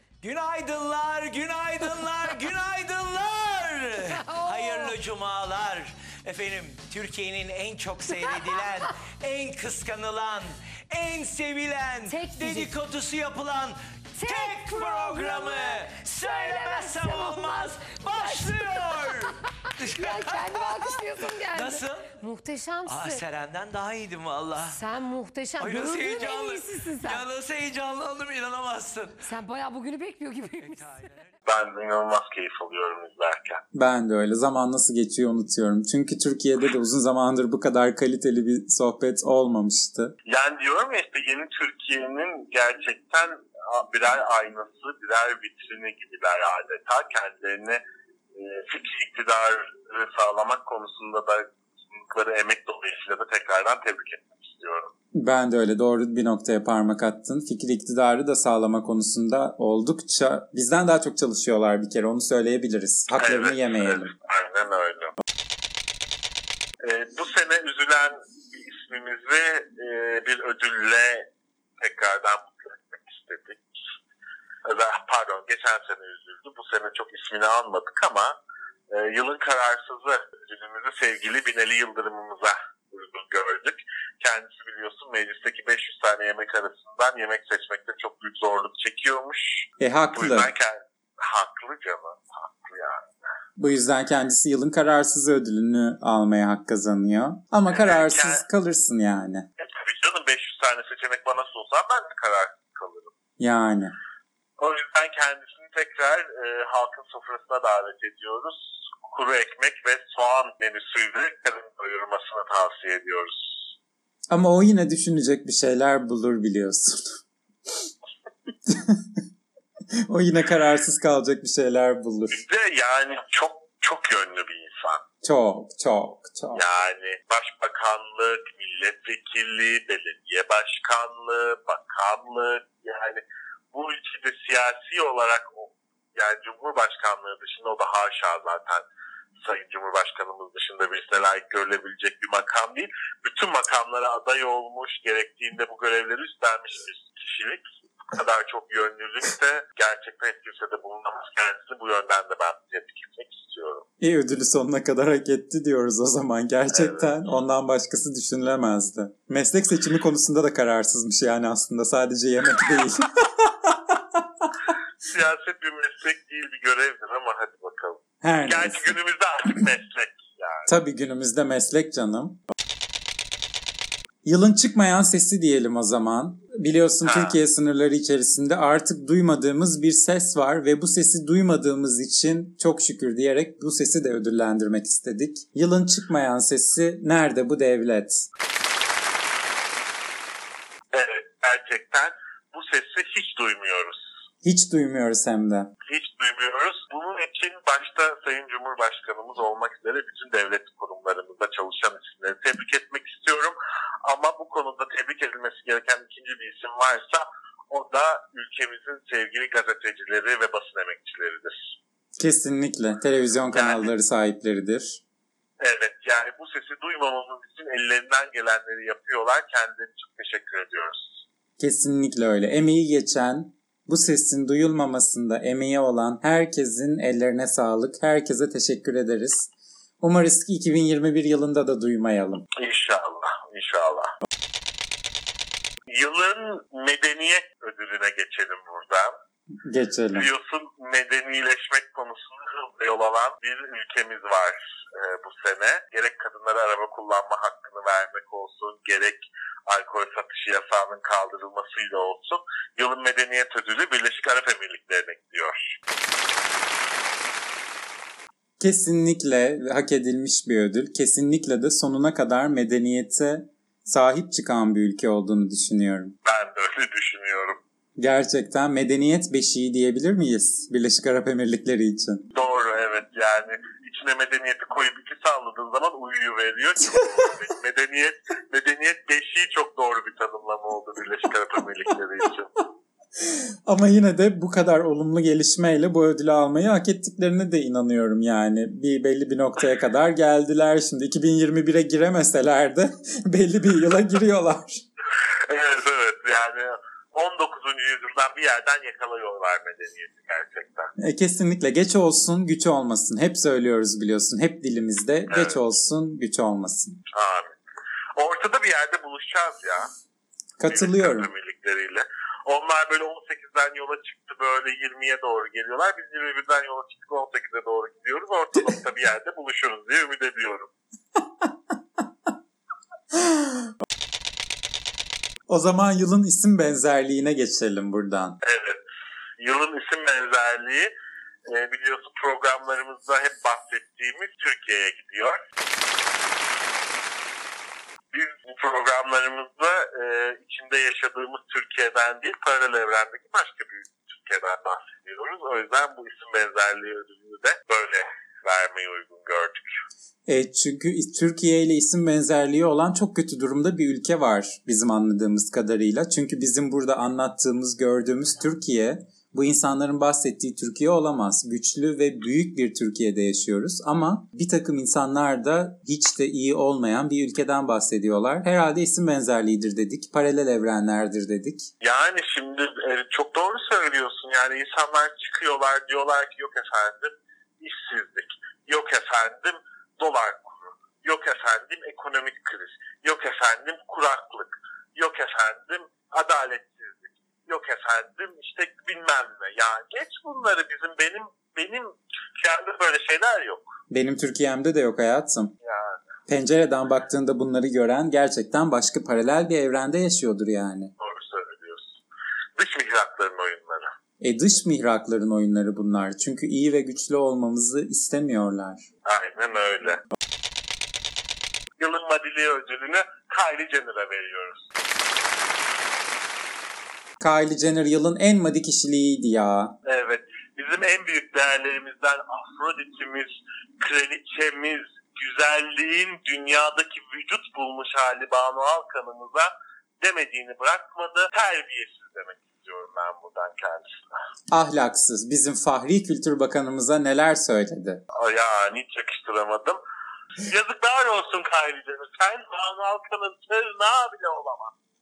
Günaydınlar, günaydınlar, günaydınlar. Hayırlı cumalar. Efendim Türkiye'nin en çok seyredilen, en kıskanılan, en sevilen, Tek dedikodusu yapılan tek, programı söylemezsem olmaz başlıyor. Ya kendimi alkışlıyorsun geldi. Nasıl? Muhteşemsin. Aa Seren'den daha iyiydim valla. Sen muhteşem. Ay nasıl Gördüğüm en heyecanlı. iyisisin sen. Ya nasıl heyecanlı oldum inanamazsın. Sen bayağı bugünü bekliyor gibiymişsin. Ben inanılmaz keyif alıyorum izlerken. Ben de öyle. Zaman nasıl geçiyor unutuyorum. Çünkü Türkiye'de de uzun zamandır bu kadar kaliteli bir sohbet olmamıştı. Yani diyorum ya işte yeni Türkiye'nin gerçekten birer aynası, birer vitrini gibiler adeta. Kendilerine fikir iktidarı sağlamak konusunda da sunukları emek dolayısıyla da tekrardan tebrik etmek istiyorum. Ben de öyle doğru bir noktaya parmak attın. Fikir iktidarı da sağlama konusunda oldukça bizden daha çok çalışıyorlar bir kere onu söyleyebiliriz. Haklarını Evet, yemeyelim. evet, aynen öyle. E, bu sene üzülen ismimizi e, bir ödülle tekrardan mutlu etmek istedik. Ve- Pardon geçen sene üzüldü. Bu sene çok ismini almadık ama e, yılın kararsızı ödülümüzü sevgili Binali Yıldırım'ımıza uygun gördük. Kendisi biliyorsun meclisteki 500 tane yemek arasından yemek seçmekte çok büyük zorluk çekiyormuş. E Bu haklı. yüzden kend- haklı canım. Haklı yani. Bu yüzden kendisi yılın kararsız ödülünü almaya hak kazanıyor. Ama kararsız kend- kalırsın yani. E, tabii canım 500 tane seçenek bana sorsan ben de kararsız kalırım. Yani. O yüzden kendisini tekrar e, halkın sofrasına davet ediyoruz. Kuru ekmek ve soğan menüsüyle karın doyurmasını tavsiye ediyoruz. Ama o yine düşünecek bir şeyler bulur biliyorsun. o yine kararsız kalacak bir şeyler bulur. Bir de yani çok çok yönlü bir insan. Çok çok çok. Yani başbakanlık, milletvekilliği, belediye başkanlığı, bakanlık yani bu ülkede siyasi olarak yani Cumhurbaşkanlığı dışında o da haşa zaten Sayın Cumhurbaşkanımız dışında birisine layık görülebilecek bir makam değil. Bütün makamlara aday olmuş, gerektiğinde bu görevleri üstlenmiş bir kişilik. Bu kadar çok yönlülük de gerçekten hiç kimsede bulunamaz. Kendisini bu yönden de ben etmek istiyorum. İyi ödülü sonuna kadar hak etti diyoruz o zaman. Gerçekten ondan başkası düşünülemezdi. Meslek seçimi konusunda da kararsızmış yani aslında sadece yemek değil. Siyaset bir meslek değil bir görevdir ama hadi bakalım. Her Gerçi neyse. günümüzde artık meslek yani. Tabii günümüzde meslek canım. Yılın çıkmayan sesi diyelim o zaman. Biliyorsun Ha. Türkiye sınırları içerisinde artık duymadığımız bir ses var ve bu sesi duymadığımız için çok şükür diyerek bu sesi de ödüllendirmek istedik. Yılın çıkmayan sesi nerede bu devlet? Evet gerçekten bu sesi hiç duymuyoruz. Hiç duymuyoruz hem de. Hiç duymuyoruz. Bunun için başta Sayın Cumhurbaşkanımız olmak üzere bütün devlet kurumlarımızda çalışan isimleri tebrik etmek istiyorum. Ama bu konuda tebrik edilmesi gereken ikinci bir isim varsa o da ülkemizin sevgili gazetecileri ve basın emekçileridir. Kesinlikle televizyon kanalları sahipleridir. Evet yani bu sesi duymamamız için ellerinden gelenleri yapıyorlar. Kendilerine çok teşekkür ediyoruz. Kesinlikle öyle. Emeği geçen, bu sesin duyulmamasında emeği olan herkesin ellerine sağlık. Herkese teşekkür ederiz. Umarız ki 2021 yılında da duymayalım. İnşallah, inşallah. Yılın medeniyet ödülüne geçelim buradan. Geçelim. Biliyorsun medenileşmek konusunda hızla yol alan bir ülkemiz var e, bu sene. Gerek kadınlara araba kullanma hakkını vermek olsun, gerek alkol satışı yasağının kaldırılmasıyla olsun. Yılın medeniyet ödülü Birleşik Arap Emirlikleri'ne gidiyor. Kesinlikle hak edilmiş bir ödül. Kesinlikle de sonuna kadar medeniyete sahip çıkan bir ülke olduğunu düşünüyorum. Ben de öyle düşünüyorum. Gerçekten medeniyet beşiği diyebilir miyiz Birleşik Arap Emirlikleri için? Doğru evet yani içine medeniyeti koyup iki salladığın zaman uyuyu veriyor. medeniyet medeniyet beşiği çok doğru bir tanımlama oldu Birleşik Arap Emirlikleri için. Ama yine de bu kadar olumlu gelişmeyle bu ödülü almayı hak ettiklerine de inanıyorum yani. Bir belli bir noktaya kadar geldiler. Şimdi 2021'e giremeseler de belli bir yıla giriyorlar. evet evet yani 19. yüzyıldan bir yerden yakalıyorlar medeniyeti gerçekten. E, kesinlikle geç olsun güç olmasın. Hep söylüyoruz biliyorsun. Hep dilimizde geç olsun güç olmasın. Amin. Ortada bir yerde buluşacağız ya. Katılıyorum. Emirlikleri'yle. Onlar böyle 18'den yola çıktı böyle 20'ye doğru geliyorlar. Biz 21'den yola çıktık 18'e doğru gidiyoruz. Ortalıkta bir yerde buluşuruz diye ümit ediyorum. O zaman yılın isim benzerliğine geçelim buradan. Evet. Yılın isim benzerliği e, biliyorsun programlarımızda hep bahsettiğimiz Türkiye'ye gidiyor. Biz bu programlarımızda e, içinde yaşadığımız Türkiye'den değil, paralel evrendeki başka bir Türkiye'den bahsediyoruz. O yüzden bu isim benzerliği ödülünü de böyle vermeyi uygun gördük. E, çünkü Türkiye ile isim benzerliği olan çok kötü durumda bir ülke var bizim anladığımız kadarıyla. Çünkü bizim burada anlattığımız, gördüğümüz Türkiye bu insanların bahsettiği Türkiye olamaz. Güçlü ve büyük bir Türkiye'de yaşıyoruz ama bir takım insanlar da hiç de iyi olmayan bir ülkeden bahsediyorlar. Herhalde isim benzerliğidir dedik, paralel evrenlerdir dedik. Yani şimdi e, çok doğru söylüyorsun. Yani insanlar çıkıyorlar diyorlar ki yok efendim işsizlik, yok efendim dolar kuru, yok efendim ekonomik kriz, yok efendim kuraklık, yok efendim adaletsizlik, yok efendim işte bilmem ne. Ya geç bunları bizim benim benim Türkiye'mde böyle şeyler yok. Benim Türkiye'mde de yok hayatım. Yani Pencereden baktığında bunları gören gerçekten başka paralel bir evrende yaşıyordur yani. doğru söylüyorsun. Dış mihrakların oyunları. E dış mihrakların oyunları bunlar. Çünkü iyi ve güçlü olmamızı istemiyorlar. Aynen öyle. Yılın Madilya ödülünü Kylie Jenner'a veriyoruz. Kylie Jenner yılın en madi kişiliğiydi ya. Evet. Bizim en büyük değerlerimizden Afrodit'imiz, kraliçemiz, güzelliğin dünyadaki vücut bulmuş hali Banu Alkan'ımıza demediğini bırakmadı. Terbiyesiz demek istiyorum. diyorum ben buradan kendisine. Ahlaksız. Bizim Fahri Kültür Bakanımıza neler söyledi? Yani hiç yakıştıramadım. Yazıklar olsun Kayri'cime. Sen Banu Alkan'ın tırnağı bile olamaz.